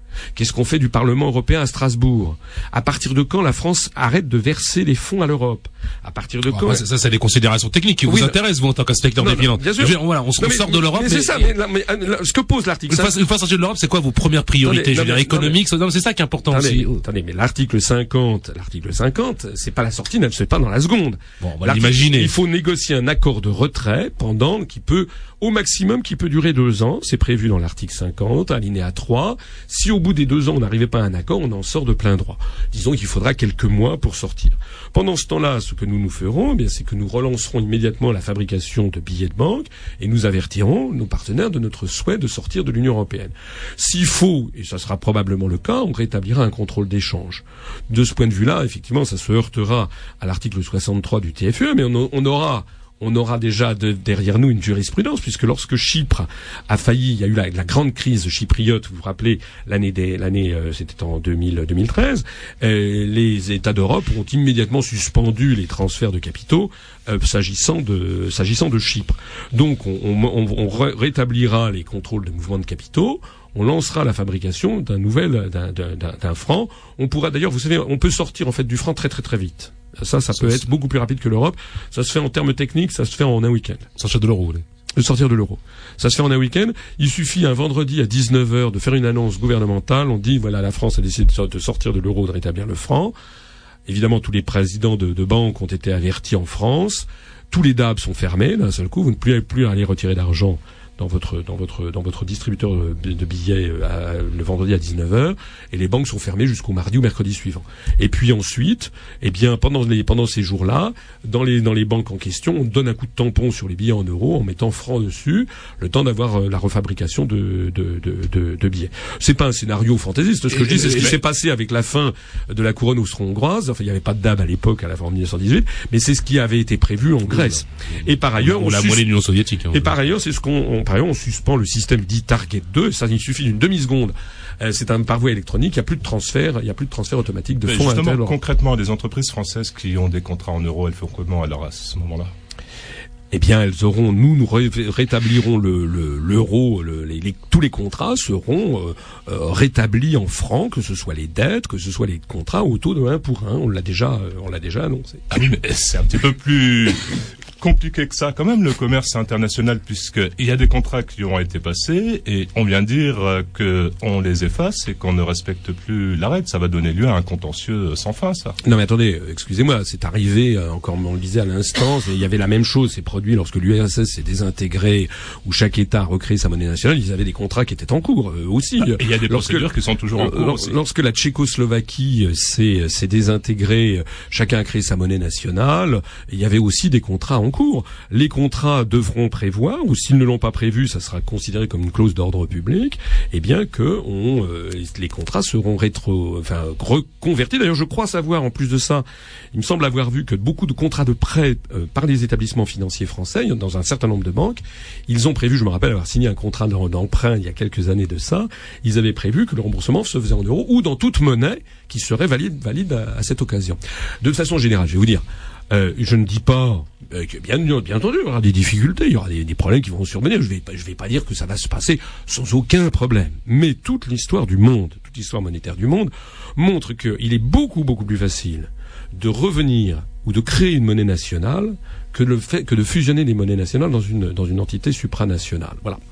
Qu'est-ce qu'on fait du Parlement européen à Strasbourg? À partir de quand la France arrête de verser les fonds à l'Europe? À partir de Bon, quand ça, c'est des considérations techniques qui Oui, vous intéressent, vous, en tant qu'inspecteur des finances. bien sûr. Dire, voilà, on, sort de l'Europe. Mais c'est ça. Mais, euh, ce que pose l'article Une fois, 50 une fois sorti de l'Europe, c'est quoi vos premières priorités Je veux dire, économiques. C'est ça qui est important Attendez, aussi. attendez, mais l'article 50, l'article 50, c'est pas la sortie, ne se fait pas dans la seconde. Bon, on va L'article- l'imaginer. Il faut négocier un accord de retrait pendant qui peut, au maximum, qui peut durer deux ans. C'est prévu dans l'article 50, alinéa 3. Si au bout des deux ans on n'arrivait pas à un accord, on en sort de plein droit. Disons qu'il faudra quelques mois pour sortir. Pendant ce temps-là, ce que nous nous ferons, eh c'est que nous relancerons immédiatement la fabrication de billets de banque et nous avertirons nos partenaires de notre souhait de sortir de l'Union européenne. S'il faut, et ça sera probablement le cas, on rétablira un contrôle d'échange. De ce point de vue-là, effectivement, ça se heurtera à l'article 63 du TFE, mais on aura on aura déjà de, derrière nous une jurisprudence, puisque lorsque Chypre a failli, il y a eu la, grande crise chypriote, vous vous rappelez, l'année l'année, euh, c'était en 2000, 2013, euh, les États d'Europe ont immédiatement suspendu les transferts de capitaux euh, s'agissant de, s'agissant de Chypre. Donc, on, on, on rétablira les contrôles de mouvements de capitaux, on lancera la fabrication d'un nouvel, d'un franc. On pourra d'ailleurs, vous savez, on peut sortir en fait du franc très très très vite. Ça, ça, peut être beaucoup plus rapide que l'Europe. Ça se fait en termes techniques, ça se fait en un week-end. Sortir de l'euro, de sortir de l'euro. Ça se fait en un week-end. Il suffit un vendredi à 19h de faire une annonce gouvernementale. On dit, voilà, la France a décidé de sortir de l'euro, de rétablir le franc. Évidemment, tous les présidents de, de banques ont été avertis en France. Tous les DAB sont fermés d'un seul coup. Vous ne pouvez plus aller retirer d'argent dans votre dans votre dans votre distributeur de billets euh, le vendredi à 19h et les banques sont fermées jusqu'au mardi ou mercredi suivant. Et puis ensuite, eh bien pendant les pendant ces jours-là, dans les dans les banques en question, on donne un coup de tampon sur les billets en euros en mettant francs dessus, le temps d'avoir euh, la refabrication de de de, de, de billets. C'est pas un scénario fantaisiste. Ce que je dis, c'est ce qui s'est passé avec la fin de la couronne austro-hongroise. Enfin, il n'y avait pas de DAB à l'époque à la fin en 1918, mais c'est ce qui avait été prévu en Grèce. Et par ailleurs, on, la monnaie de l'Union soviétique. Hein. et par ailleurs, c'est ce qu'on on suspend le système dit Target 2. Ça, il suffit d'une demi-seconde. Euh, c'est un par voie électronique. Il n'y a plus de transfert. Il n'y a plus de transfert automatique de fonds. Justement, concrètement, des entreprises françaises qui ont des contrats en euros, elles font comment alors à ce moment-là? Eh bien, elles auront, nous, nous rétablirons le l'euro, les, tous les contrats seront euh, euh, rétablis en francs, que ce soit les dettes, que ce soit les contrats au taux de 1 pour 1. On l'a déjà, on l'a déjà annoncé. Ah oui, mais c'est un petit peu plus compliqué que ça quand même le commerce international puisqu'il y a des contrats qui ont été passés et on vient dire euh, que on les efface et qu'on ne respecte plus l'arrêt. Ça va donner lieu à un contentieux sans fin, ça. Non mais attendez, excusez-moi, c'est arrivé euh, encore on le disait à l'instant, il y avait la même chose, c'est produit lorsque l'URSS s'est désintégré où chaque État a recréé sa monnaie nationale, ils avaient des contrats qui étaient en cours eux aussi. Ah, il y a des procédures qui sont toujours en cours. Aussi. Lorsque la Tchécoslovaquie s'est désintégrée, chacun a créé sa monnaie nationale, il y avait aussi des contrats en cours. Les contrats devront prévoir, ou s'ils ne l'ont pas prévu, ça sera considéré comme une clause d'ordre public, eh bien que euh, les contrats seront rétro, enfin reconvertis. D'ailleurs, je crois savoir, en plus de ça, il me semble avoir vu que beaucoup de contrats de prêt euh, par les établissements financiers français, dans un certain nombre de banques, ils ont prévu, je me rappelle avoir signé un contrat d'emprunt il y a quelques années de ça, ils avaient prévu que le remboursement se faisait en euros ou dans toute monnaie qui serait valide, valide à cette occasion. De façon générale, je vais vous dire, euh, je ne dis pas euh, que bien, bien entendu, il y aura des difficultés, il y aura des, problèmes qui vont survenir. Je je vais pas dire que ça va se passer sans aucun problème. Mais toute l'histoire du monde, toute l'histoire monétaire du monde montre qu'il est beaucoup beaucoup plus facile de revenir ou de créer une monnaie nationale que le fait que de fusionner les monnaies nationales dans une dans une entité supranationale. Voilà.